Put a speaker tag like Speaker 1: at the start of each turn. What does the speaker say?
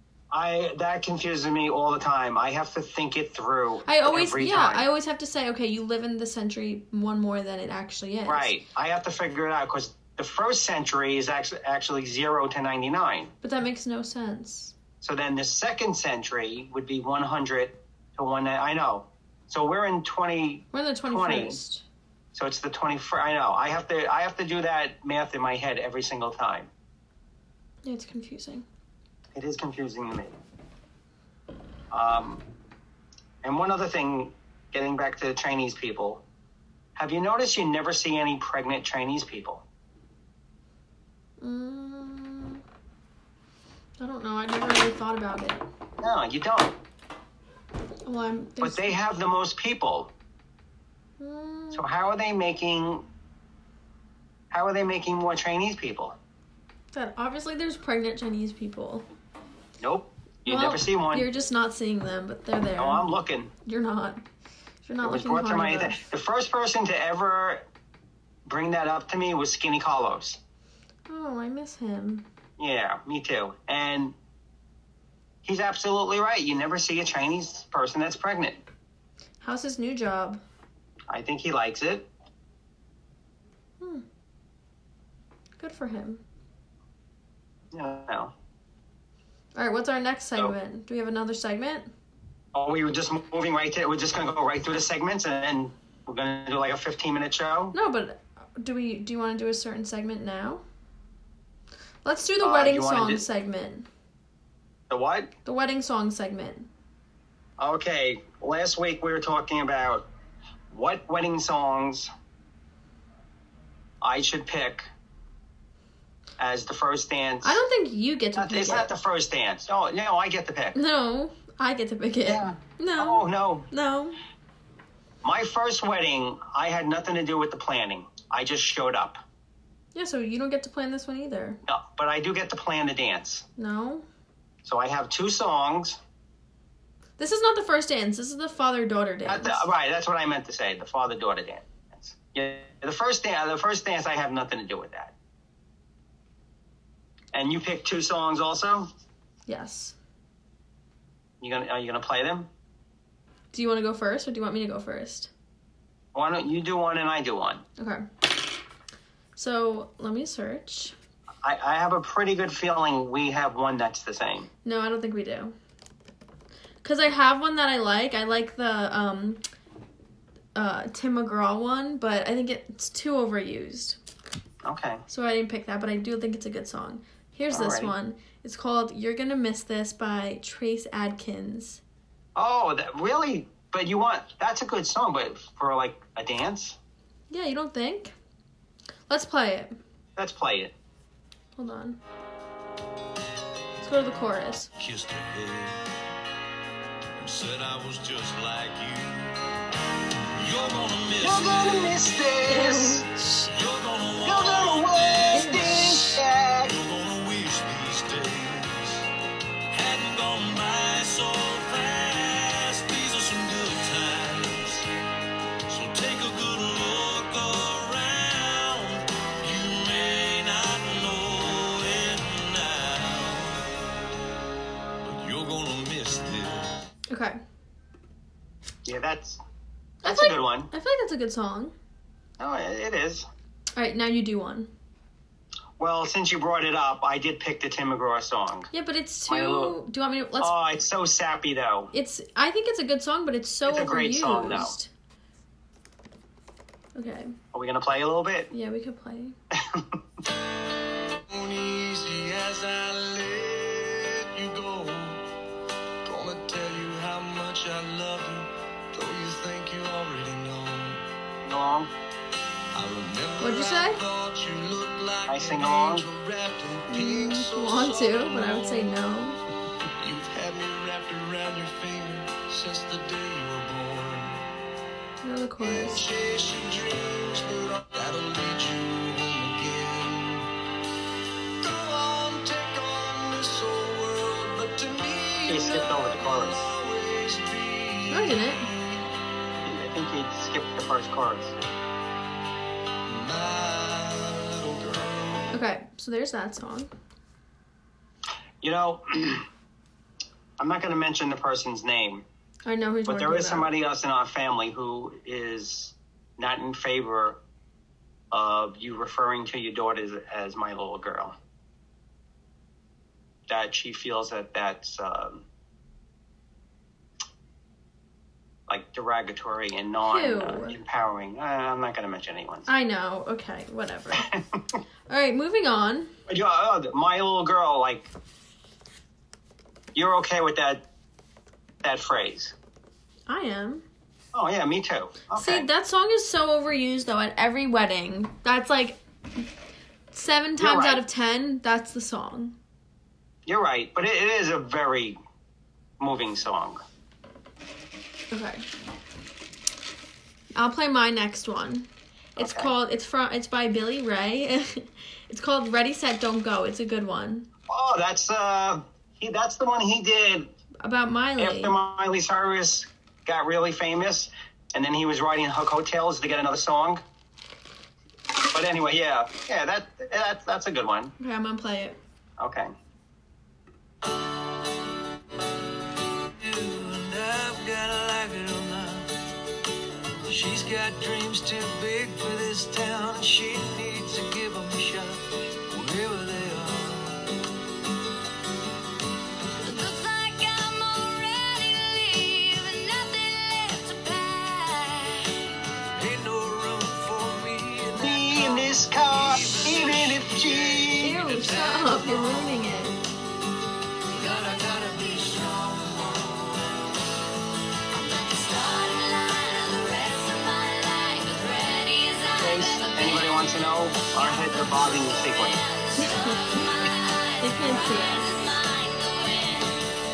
Speaker 1: I that confuses me all the time. I have to think it through.
Speaker 2: I always
Speaker 1: every
Speaker 2: yeah,
Speaker 1: time.
Speaker 2: I always have to say okay, you live in the century one more than it actually is.
Speaker 1: right. I have to figure it out because the first century is actually actually zero to 99.
Speaker 2: But that makes no sense.
Speaker 1: So then the second century would be 100 to one. I know. So we're in 20.
Speaker 2: We're in the 21st.
Speaker 1: So it's the 21st. I know. I have to. I have to do that math in my head every single time.
Speaker 2: Yeah, it's confusing.
Speaker 1: It is confusing to me. Um, and one other thing, getting back to the Chinese people, have you noticed you never see any pregnant Chinese people?
Speaker 2: Mm, I don't know. I never really thought about it.
Speaker 1: No, you don't.
Speaker 2: Well, I'm
Speaker 1: But
Speaker 2: there's-
Speaker 1: they have the most people.
Speaker 2: Mm,
Speaker 1: So how are they making? How are they making more Chinese people?
Speaker 2: that obviously there's pregnant Chinese people.
Speaker 1: Nope. You
Speaker 2: Well,
Speaker 1: never see one.
Speaker 2: You're just not seeing them, but they're there.
Speaker 1: No, Oh, I'm looking.
Speaker 2: You're not. You're not
Speaker 1: It was
Speaker 2: looking
Speaker 1: brought to
Speaker 2: hard
Speaker 1: my
Speaker 2: enough.
Speaker 1: The first person to ever bring that up to me was Skinny Carlos.
Speaker 2: Oh, I miss him.
Speaker 1: Yeah, me too. And he's absolutely right. You never see a Chinese person that's pregnant.
Speaker 2: How's his new job?
Speaker 1: I think he likes it.
Speaker 2: Hmm. Good for him.
Speaker 1: You know.
Speaker 2: All right, what's our next segment? Do we have another segment?
Speaker 1: Oh, we were just moving right to. We're just gonna go right through the segments, and then we're gonna do like a fifteen-minute show.
Speaker 2: No, but uh, do we? Do you want to do a certain segment now? Let's do the
Speaker 1: Uh,
Speaker 2: wedding
Speaker 1: you wanna
Speaker 2: song
Speaker 1: do-
Speaker 2: segment.
Speaker 1: The what?
Speaker 2: The wedding song segment.
Speaker 1: Okay. Last week we were talking about what wedding songs I should pick as the first dance.
Speaker 2: I don't think you get to
Speaker 1: Not-
Speaker 2: pick
Speaker 1: It's
Speaker 2: it.
Speaker 1: not the first dance. No, no, I get Uh, the pick.
Speaker 2: No, I get to pick it.
Speaker 1: Yeah.
Speaker 2: No,
Speaker 1: Oh no,
Speaker 2: no.
Speaker 1: My first wedding, I had nothing to do with the planning. I just showed up.
Speaker 2: Yeah, so you don't get to plan this one either.
Speaker 1: No, but I do get to plan the dance.
Speaker 2: No.
Speaker 1: So I have two songs.
Speaker 2: This is not the first dance. This is the father daughter
Speaker 1: Uh,
Speaker 2: dance.
Speaker 1: th- right, that's what I meant to say. The father-daughter dance. Yeah, the first dance. The first dance. I have nothing to do with that. And you picked two songs also.
Speaker 2: Yes.
Speaker 1: You gonna are you gonna play them?
Speaker 2: Do you want to go first, or do you want me to go first?
Speaker 1: Why don't you do one and I do one?
Speaker 2: Okay. So let me search.
Speaker 1: I, I have a pretty good feeling we have one that's the same.
Speaker 2: No, I don't think we do. Cause I have one that I like. I like the um, uh, Tim McGraw one, but I think it's too overused.
Speaker 1: Okay.
Speaker 2: So I didn't pick that, but I do think it's a good song. Here's this
Speaker 1: Alrighty.
Speaker 2: one. It's called "You're Gonna Miss This" by Trace Adkins.
Speaker 1: Oh, that really? But you want that's a good song, but for like a dance.
Speaker 2: Yeah, you don't think? Let's play it.
Speaker 1: Let's play it.
Speaker 2: Hold on. Let's go to the chorus.
Speaker 3: kissed her head and said I was just like you. You're gonna miss
Speaker 1: You're gonna miss this.
Speaker 3: this. You're gonna
Speaker 1: You're
Speaker 3: want-
Speaker 1: gonna wish this back.
Speaker 3: You're gonna wish these days hadn't gone by so fast. These are some good times. So take a good look around. You may not know it now, but you're gonna miss this.
Speaker 2: Okay.
Speaker 1: Yeah, that's
Speaker 2: That's
Speaker 1: that's a good one.
Speaker 2: I feel like that's a good song.
Speaker 1: No, oh, it it is.
Speaker 2: All right, now you do one.
Speaker 1: Well, since you brought it up, I did pick the Tim McGraw song.
Speaker 2: Yeah, but it's
Speaker 1: My
Speaker 2: too.
Speaker 1: little-
Speaker 2: Do you want me to? Let's.
Speaker 1: Oh, it's so sappy though.
Speaker 2: it's. I think it's a good song, but it's so
Speaker 1: It's
Speaker 2: overused.
Speaker 1: a great song, though.
Speaker 2: Okay.
Speaker 1: Are we gonna play a little bit?
Speaker 2: Yeah, we could play.
Speaker 3: Easy as I let you go. Gonna tell you how much I love you, though you think you already know.
Speaker 1: Long.
Speaker 3: I remember
Speaker 2: What'd you
Speaker 3: I
Speaker 2: say?
Speaker 3: thought you looked like
Speaker 1: I
Speaker 3: an
Speaker 1: sing along?
Speaker 3: angel wrapped in pink,
Speaker 2: If
Speaker 3: so
Speaker 2: you want to,
Speaker 3: soft
Speaker 2: but I would say
Speaker 3: and
Speaker 2: no.
Speaker 3: warm. You've had me wrapped around your finger since the day you were born.
Speaker 2: Go to the chorus.
Speaker 3: Chase your dreams, but that'll lead you
Speaker 1: you skipped over the chorus.
Speaker 2: No, I didn't.
Speaker 1: I think you skipped the first chorus.
Speaker 2: Okay, so there's that song.
Speaker 1: You know, I'm not going to mention the person's name,
Speaker 2: I know who's.
Speaker 1: but there is somebody else in our family who is not in favor of you referring to your daughters as my little girl. That she feels that that's um, like derogatory and non uh,
Speaker 2: Ew.
Speaker 1: empowering. Uh, I'm not going to mention anyone's.
Speaker 2: I know. Okay, whatever. All right, moving on.
Speaker 1: Yeah, uh, my little girl, like, you're okay with that that phrase?
Speaker 2: I am.
Speaker 1: Oh yeah, me too. Okay.
Speaker 2: See, that song is so overused though at every wedding. That's like seven times
Speaker 1: right.
Speaker 2: out of ten. That's the song.
Speaker 1: you're right, but it, it is a very moving song.
Speaker 2: Okay. I'll play my next one. It's
Speaker 1: Okay.
Speaker 2: called. It's from. It's by Billy Ray. it's called Ready Set Don't Go. It's a good one
Speaker 1: Oh, that's uh, he that's the one he did
Speaker 2: about Miley.
Speaker 1: after Miley Cyrus got really famous, and then he was writing Hook Hotels to get another song. But anyway, yeah, yeah, that, that that's a good one.
Speaker 2: Okay, I'm gonna play it.
Speaker 1: Okay.
Speaker 3: And I've got to like it or not. She's got dreams too big for this town, and she needs to give 'em a shot wherever they are.
Speaker 4: Looks like I'm already leaving, nothing left to pack.
Speaker 3: Ain't no room for me in that
Speaker 1: Me in this car, even if she.
Speaker 2: Ew, stop! You're ruining it.
Speaker 3: gotta, gotta be strong.
Speaker 4: I'm at the starting line, and the rest of my life is ready as I've
Speaker 1: case
Speaker 4: ever been.
Speaker 1: anybody wants to know, our hit the bobbing sequence.
Speaker 2: They can't see it.
Speaker 4: Mind the wind.